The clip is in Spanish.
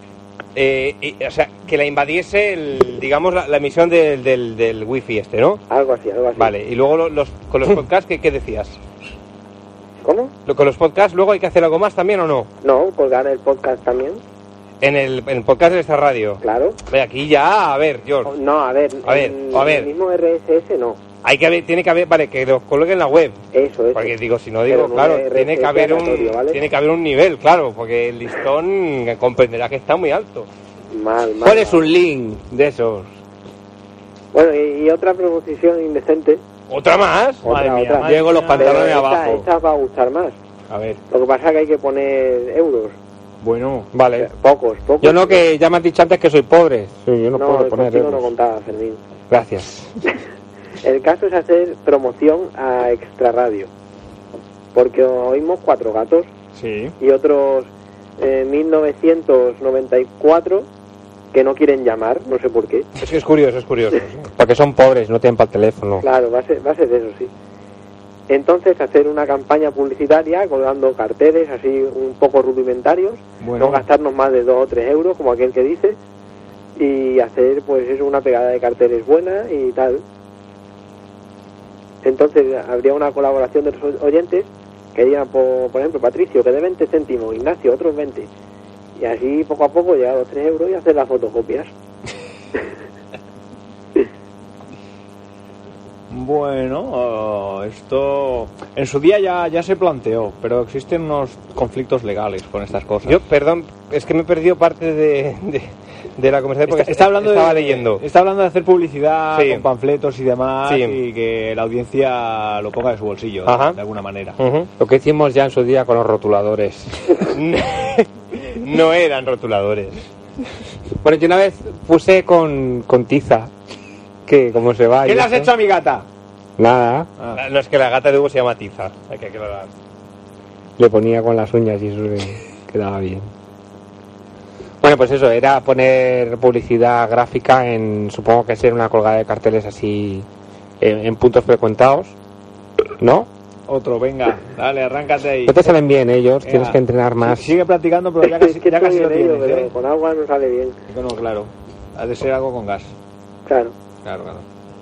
eh, y- o sea, que la invadiese, el, digamos, la, la emisión del, del, del wifi este, ¿no? Algo así, algo así. Vale, y luego lo- los, con los podcasts, ¿qué, qué decías? ¿Cómo? Lo- ¿Con los podcasts luego hay que hacer algo más también o no? No, colgar el podcast también. En el, en el podcast del extrarradio. Claro. Oh, Aquí ya, a ver, George. No, a ver. A ver, en a ver. El mismo RSS no. Hay que haber, tiene que haber, vale, que los coloquen en la web. Eso, eso. Porque digo, si no Pero digo, no claro, es tiene que haber un, aleatorio, ¿vale? tiene que haber un nivel, claro, porque el listón comprenderá que está muy alto. Mal, mal. ¿Cuál es un link de esos? Bueno, y, y otra proposición indecente. ¿Otra más? Madre mía, llego los pantalones Pero esta- abajo. Esta os va a gustar más. A ver. Lo que pasa es que hay que poner euros. Bueno, vale. Pocos, pocos. Yo no, que ya me has dicho antes que soy pobre. Sí, yo no, puedo el poner. contigo no euros. contaba, Fermín. Gracias. El caso es hacer promoción a Extra Radio. Porque oímos cuatro gatos Sí. y otros eh, 1994 que no quieren llamar, no sé por qué. Es que es curioso, es curioso. Porque son pobres, no tienen para el teléfono. Claro, va a, ser, va a ser de eso, sí. Entonces, hacer una campaña publicitaria colgando carteles así un poco rudimentarios, Bueno. no gastarnos más de 2 o 3 euros, como aquel que dice, y hacer pues eso, una pegada de carteles buena y tal. Entonces, habría una colaboración de los oyentes que digan, por, por ejemplo, Patricio, que dé 20 céntimos, Ignacio, otros 20. Y así poco a poco llegar a los 3 euros y hacer las fotocopias. Bueno, eh, esto en su día ya, ya se planteó, pero existen unos conflictos legales con estas cosas. Yo, perdón, es que me he perdido parte de, de, de la conversación porque Está, está hablando estaba de, leyendo. Está hablando de hacer publicidad Sí. con panfletos y demás Sí. y que la audiencia lo ponga de su bolsillo, de- Ajá. de alguna manera. Ujú. Lo que hicimos ya en su día con los rotuladores. No eran rotuladores. Bueno, yo una vez puse con, con tiza. Que como se va. y ¿Qué le has eso. hecho a mi gata? Nada. La- Ah. No es que la gata de Hugo se llama Tiza. Hay que aclarar. Le ponía con las uñas y eso le quedaba bien. Bueno, pues eso, era poner publicidad gráfica en, supongo que ser una colgada de carteles así en, en puntos frecuentados, ¿no? Otro, venga, dale, arráncate ahí. No te salen bien ellos, Venga. tienes que entrenar más. Sigue practicando, pero ya casi, que ya casi estoy lo en ello, tienes, pero ¿eh? con agua no sale bien. Bueno, claro. Ha de ser algo con gas. Claro. Claro, claro.